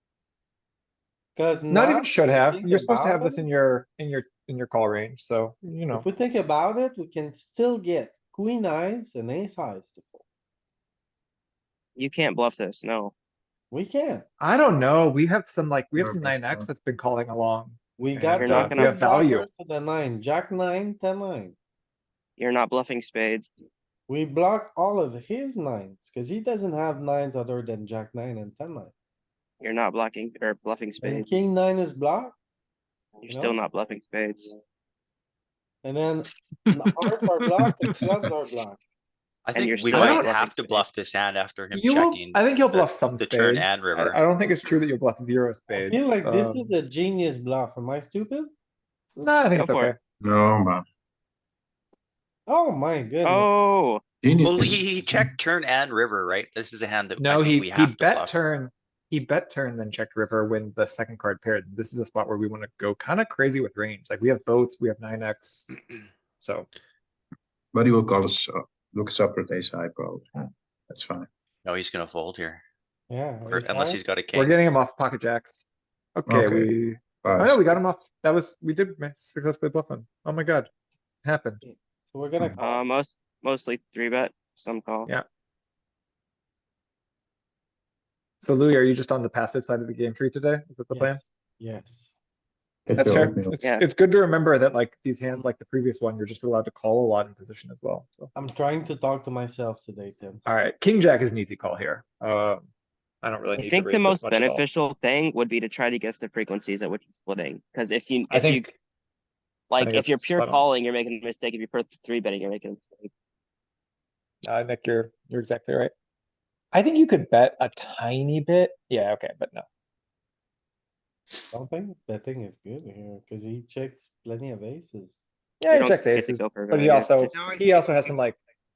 Cuz Not now, even should have. think You're supposed to about have this it. in your, in your, in your call range, so, you know. if we think about it, we can still get queen eyes and ace eyes to fold. You can't bluff this, no. We can. I don't know. We have some like, we have Or some big nine X blind. that's been calling along. We Yeah, got. you're some not gonna- good Value. blockers To the nine, jack nine, ten nine. You're not bluffing spades. We block all of his nines, cuz he doesn't have nines other than jack nine and ten nine. You're not blocking or bluffing And spades. king nine is blocked, You're you still know? not bluffing spades. and then the hearts are blocked, and clubs are blocked. I And you're think we still might bluffing have to spades. bluff this hand after him You will, checking. I think you'll the- bluff some the turn spades. and river. I, I don't think it's true that you'll bluff zero I spades. feel like this Um, is a genius bluff. Am I stupid? No, I think Go it's for it. okay. No, man. Oh my goodness. Oh, Genius. Well, he, he checked turn and river, right? This is a hand that No, I he, think we he have to bet bluff. turn, he bet turn then checked river when the second card paired. This is a spot where we wanna go kinda crazy with range. Like we have boats, we have nine X. So, But he will call us, uh, look us up with ace high probably. Yeah, That's fine. No, he's gonna fold here, Yeah. or ace unless high. he's got a we're king. getting him off pocket jacks. Okay, Okay. we, Five. oh no, we got him off. That was, we did ma- successfully bluff him. Oh my god. Happened. So We're Hmm. gonna call. uh, most, mostly three bet, some call. Yeah. So Louis, are you just on the passive side of the game tree today? Is that the plan? Yes, Yes. Get That's your fair. oatmeal. It's, Yeah. it's good to remember that like these hands, like the previous one, you're just allowed to call a lot in position as well, so. I'm trying to talk to myself today, Tim. Alright, king jack is an easy call here. Um, I don't really I need to think the raise most this much at all. beneficial thing would be to try to guess the frequencies at which he's splitting, cuz if you, I if you, think, like, think if that's you're pure spot on. calling, you're making a mistake. If you're pure three betting, you're making a mistake. uh, Nick, you're, you're exactly right. I think you could bet a tiny bit. Yeah, okay, but no. Don't think betting is good here, cause he checks plenty of aces. You Yeah, he don't checks get to aces, go for but he value. also, Now I he also think- has some like